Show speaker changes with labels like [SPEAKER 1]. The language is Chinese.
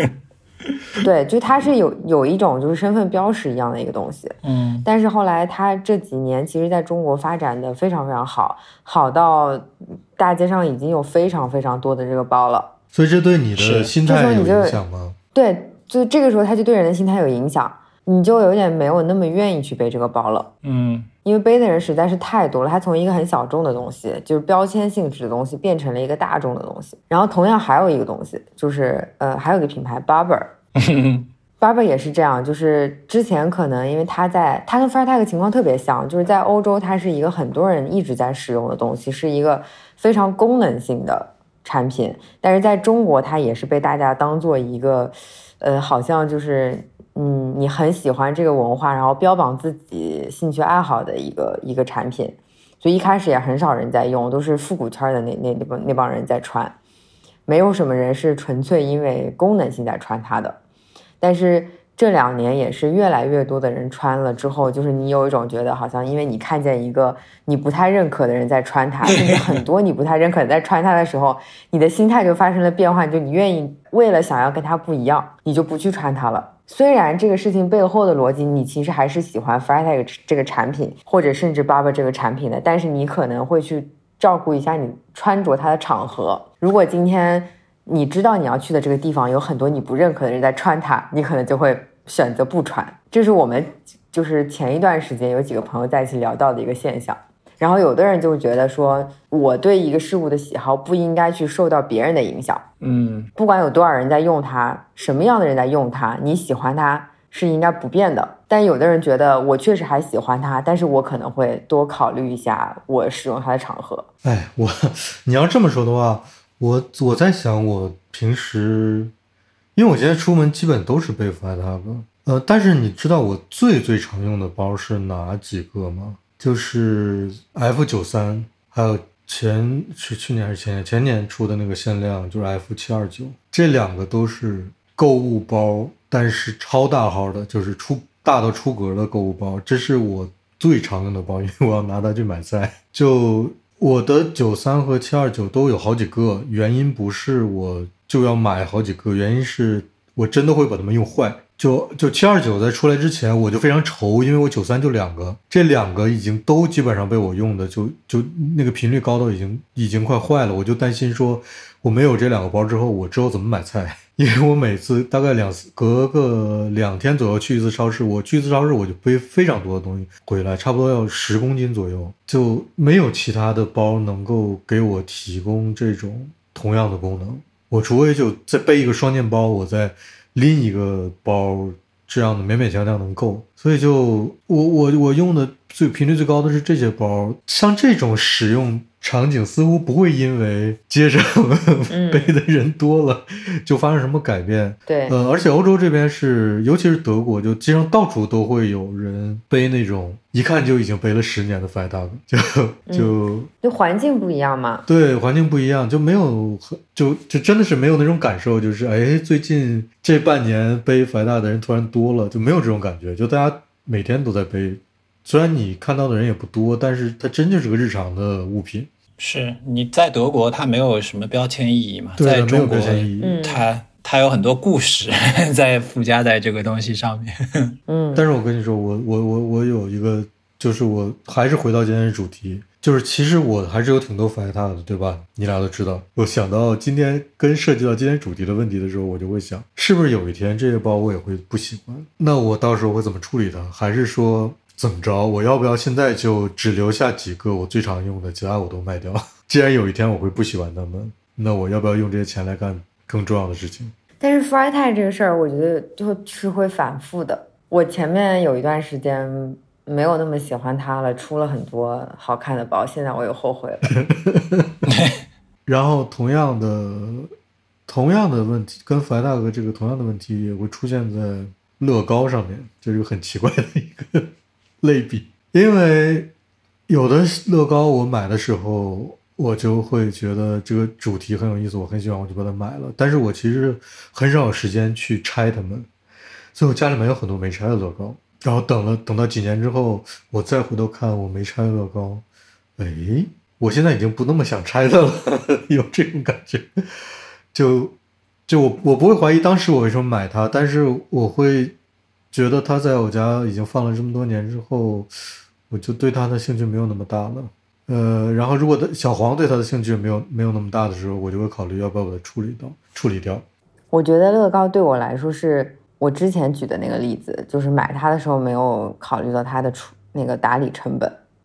[SPEAKER 1] 对，就它是有有一种就是身份标识一样的一个东西，
[SPEAKER 2] 嗯，
[SPEAKER 1] 但是后来它这几年其实在中国发展的非常非常好，好到大街上已经有非常非常多的这个包了。
[SPEAKER 3] 所以这对你的
[SPEAKER 2] 是
[SPEAKER 3] 心态有影响吗？
[SPEAKER 1] 对，就这个时候他就对人的心态有影响。你就有点没有那么愿意去背这个包了。
[SPEAKER 2] 嗯
[SPEAKER 1] 因为背的人实在是太多了，它从一个很小众的东西，就是标签性质的东西，变成了一个大众的东西。然后同样还有一个东西，就是呃，还有一个品牌 Barber。Barber 也是这样，就是之前可能因为它在，它跟 Freitag 情况特别像，就是在欧洲它是一个很多人一直在使用的东西，是一个非常功能性的产品，但是在中国它也是被大家当做一个，呃，好像就是嗯，你很喜欢这个文化，然后标榜自己兴趣爱好的一个一个产品，所以一开始也很少人在用，都是复古圈的那那那帮那帮人在穿，没有什么人是纯粹因为功能性在穿它的。但是这两年也是越来越多的人穿了之后，就是你有一种觉得好像因为你看见一个你不太认可的人在穿它，甚至很多你不太认可的在穿它的时候，你的心态就发生了变化，就你愿意为了想要跟它不一样，你就不去穿它了。虽然这个事情背后的逻辑，你其实还是喜欢 Freitag 这个产品，或者甚至 Barber 这个产品的，但是你可能会去照顾一下你穿着它的场合。如果今天你知道你要去的这个地方有很多你不认可的人在穿它，你可能就会选择不穿。这是我们就是前一段时间有几个朋友在一起聊到的一个现象。然后有的人就觉得说，我对一个事物的喜好不应该去受到别人的影响，
[SPEAKER 2] 嗯
[SPEAKER 1] 不管有多少人在用它，什么样的人在用它，你喜欢它是应该不变的。但有的人觉得我确实还喜欢它，但是我可能会多考虑一下我使用它的场合。
[SPEAKER 3] 哎，我你要这么说的话，我我在想，我平时，因为我现在出门基本都是背 Freitag，呃，但是你知道我最最常用的包是哪几个吗？就是 F 九三，还有前是去年还是前年前年出的那个限量，就是 F 七二九，这两个都是购物包，但是超大号的，就是出大到出格的购物包，这是我最常用的包，因为我要拿它去买菜。就我的九三和七二九都有好几个，原因不是我就要买好几个，原因是我真的会把它们用坏。就就七二九在出来之前，我就非常愁，因为我九三就两个，这两个已经都基本上被我用的就就那个频率高到已经已经快坏了，我就担心说我没有这两个包之后，我之后怎么买菜？因为我每次大概两隔个两天左右去一次超市，我去一次超市我就背非常多的东西回来，差不多要十公斤左右，就没有其他的包能够给我提供这种同样的功能。我除非就再背一个双肩包，我再拎一个包，这样的勉勉强强能够。所以就我我我用的最频率最高的是这些包，像这种使用场景似乎不会因为街上 背的人多了就发生什么改变。
[SPEAKER 1] 对，
[SPEAKER 3] 呃，而且欧洲这边是，尤其是德国，就街上到处都会有人背那种一看就已经背了十年的 Freitag，就就、
[SPEAKER 1] 就环境不一样嘛。
[SPEAKER 3] 对环境不一样，就没有就就真的是没有那种感受，就是哎，最近这半年背 Freitag 的人突然多了，就没有这种感觉，就大家每天都在背。虽然你看到的人也不多，但是它真就是个日常的物品。
[SPEAKER 2] 是你在德国，它没有什么标签意义嘛？
[SPEAKER 3] 对没有
[SPEAKER 2] 在中国
[SPEAKER 3] 标签意义，
[SPEAKER 1] 嗯
[SPEAKER 2] 它它有很多故事 在附加在这个东西上面。
[SPEAKER 1] 嗯，
[SPEAKER 3] 但是我跟你说，我我我我有一个，就是我还是回到今天的主题，就是其实我还是有挺多 Freitag 的，对吧？你俩都知道。我想到今天跟涉及到今天主题的问题的时候，我就会想，是不是有一天这些包我也会不喜欢？那我到时候会怎么处理它？还是说怎么着？我要不要现在就只留下几个我最常用的，其他我都卖掉？既然有一天我会不喜欢它们，那我要不要用这些钱来干更重要的事情？
[SPEAKER 1] 但是 Freitag 这个事儿，我觉得就是会反复的。我前面有一段时间没有那么喜欢它了，出了很多好看的包，现在我又后悔了。
[SPEAKER 3] 然后同样的，同样的问题跟 Freitag 这个同样的问题也会出现在乐高上面，这是个很奇怪的一个类比。因为有的乐高我买的时候，我就会觉得这个主题很有意思，我很喜欢，我就把它买了。但是我其实很少有时间去拆它们，所以我家里面有很多没拆的乐高。然后等了等到几年之后，我再回头看我没拆的乐高，哎，我现在已经不那么想拆它了，有这种感觉。就就我我不会怀疑当时我为什么买它，但是我会觉得他在我家已经放了这么多年之后，我就对它的兴趣没有那么大了。呃，然后如果的小黄对它的兴趣没有没有那么大的时候，我就会考虑要不要把它处理掉处理掉。
[SPEAKER 1] 我觉得乐高对我来说是我之前举的那个例子，就是买它的时候没有考虑到它的出那个打理成本。